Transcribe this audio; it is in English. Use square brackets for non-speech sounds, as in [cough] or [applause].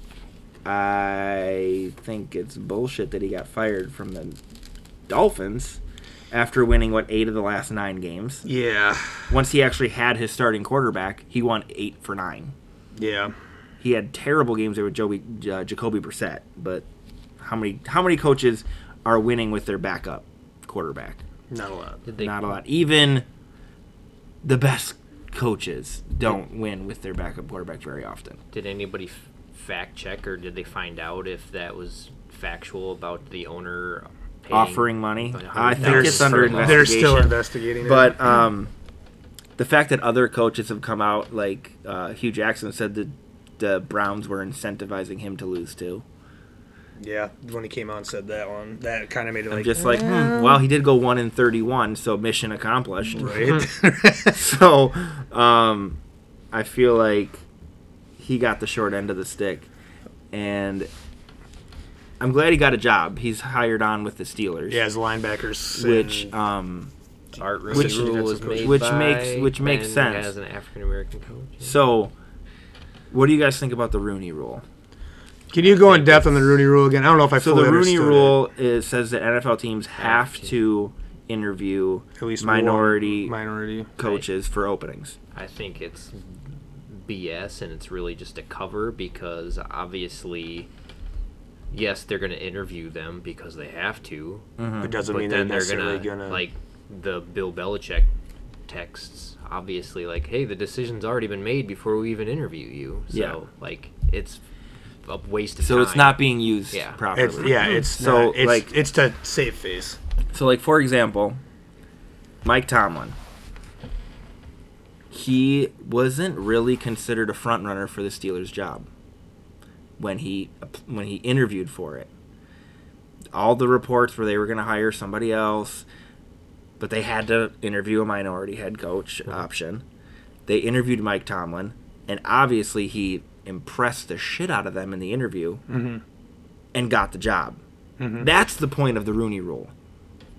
I think it's bullshit that he got fired from the Dolphins after winning what eight of the last nine games. Yeah, Once he actually had his starting quarterback, he won eight for nine yeah. he had terrible games there with Joby, uh, Jacoby Brissett. But how many how many coaches are winning with their backup quarterback? Not a lot. Did they Not a lot. Even the best coaches don't win with their backup quarterback very often. Did anybody f- fact check or did they find out if that was factual about the owner paying? Offering money, Like a I hundred think thousand it's for under a month. They're still investigation. investigating. it. But um, the fact that other coaches have come out, like uh, Hugh Jackson said that the Browns were incentivizing him to lose too. yeah, when he came on, and said that one. That kind of made it I'm like just like, hmm, well, he did go one in 31, so mission accomplished. right. [laughs] [laughs] so um, I feel like he got the short end of the stick, and I'm glad he got a job. He's hired on with the Steelers, yeah, as linebackers, which and- um, Art room Which- rule was which made makes- by which makes Ben sense. as an African American coach. yeah. so. What do you guys think about the Rooney Rule? can you go in depth on the Rooney Rule again? I don't know if I So fully the Rooney understood Rule is, says that NFL teams have Have to. to interview it. at least one minority Hmm, minority. coaches for openings. I think it's BS and it's really just a cover because obviously, yes, they're going to interview them because they have to. It doesn't but Mm-hmm. mean then they're they're necessarily gonna, gonna like the Bill Belichick texts obviously like hey the decision's already been made before we even interview you so Yeah. like it's a waste of So time it's not being used Yeah. It's- properly. It's, yeah, it's So, so it's, like- it's to save face. So, like for example, Mike Tomlin. He wasn't really considered a front runner for the Steelers job when he when he interviewed for it. All the reports were they were going to hire somebody else, but they had to interview a minority head coach option. They interviewed Mike Tomlin, and obviously he impressed the shit out of them in the interview and got the job. That's the point of the Rooney Rule